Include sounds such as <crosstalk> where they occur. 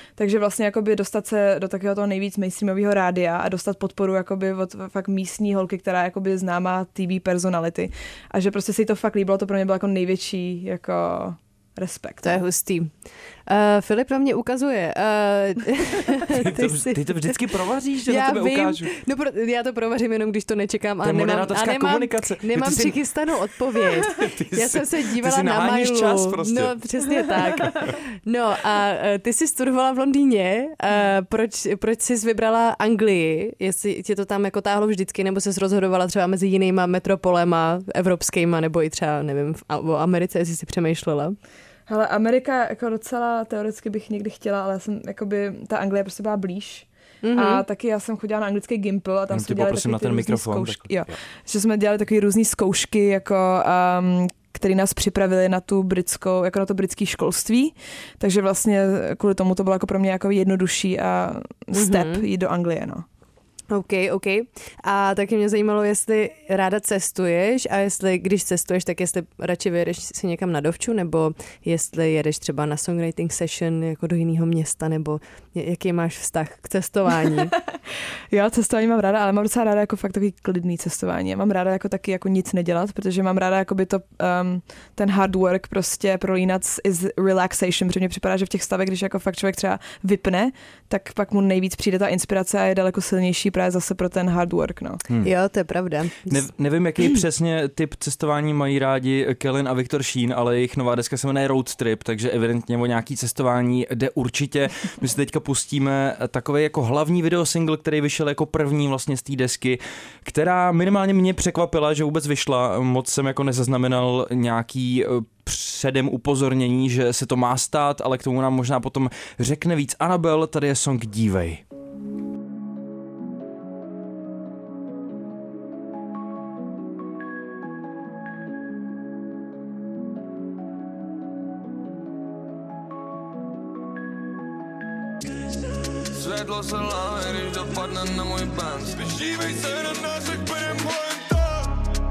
Takže vlastně jakoby dostat se do takového toho nejvíc mainstreamového rádia a dostat podporu jakoby od fakt místní holky, která jakoby známá TV personality. A že prostě si to fakt líbilo, to pro mě bylo jako největší jako respekt. To je hustý. Uh, Filip na mě ukazuje. <laughs> Uh, Ty, to, ty to vždycky provaříš, že na já tebe vím, ukážu. no, pro, já to provařím jenom, když to nečekám. To A je nemám, a nemám, komunikace. Ty Nemám si- přichystanou odpověď. <laughs> Ty já jsem se dívala na mailu. čas prostě. No, přesně tak. No a eh, ty jsi studovala v Londýně. Eh, proč, proč jsi vybrala Anglii? Jestli tě to tam jako táhlo vždycky, nebo jsi rozhodovala třeba mezi jinýma metropolema evropskýma, nebo i třeba, nevím, v- o Americe, jestli si přemýšlela? Hele, Amerika jako docela teoreticky bych někdy chtěla, ale já jsem, jakoby, ta Anglie prostě byla blíž. Mm-hmm. A taky já jsem chodila na anglický Gimple a tam jsme dělali takový na ten mikrofon, Zkoušky, tak- jo. jo. Že jsme dělali takové různé zkoušky, jako, um, které nás připravili na tu britskou, jako na to britské školství. Takže vlastně kvůli tomu to bylo jako pro mě jako jednodušší a step mm-hmm. jít do Anglie, no. OK, OK. A taky mě zajímalo, jestli ráda cestuješ a jestli, když cestuješ, tak jestli radši vyjedeš si někam na dovču, nebo jestli jedeš třeba na songwriting session jako do jiného města, nebo jaký máš vztah k cestování. <laughs> Já cestování mám ráda, ale mám docela ráda jako fakt takový klidný cestování. Já mám ráda jako taky jako nic nedělat, protože mám ráda jako by to um, ten hard work prostě prolínat s is relaxation, protože mně připadá, že v těch stavech, když jako fakt člověk třeba vypne, tak pak mu nejvíc přijde ta inspirace a je daleko silnější právě zase pro ten hard work, no. jo, to je pravda. Ne, nevím, jaký <clears throat> přesně typ cestování mají rádi Kellen a Viktor Sheen, ale jejich nová deska se jmenuje Road Trip, takže evidentně o nějaký cestování jde určitě. My si teďka pustíme takový jako hlavní videosingle, který vyšel jako první vlastně z té desky, která minimálně mě překvapila, že vůbec vyšla. Moc jsem jako nezaznamenal nějaký eh, předem upozornění, že se to má stát, ale k tomu nám možná potom řekne víc Anabel, tady je song Dívej. Když dopadne na můj Benz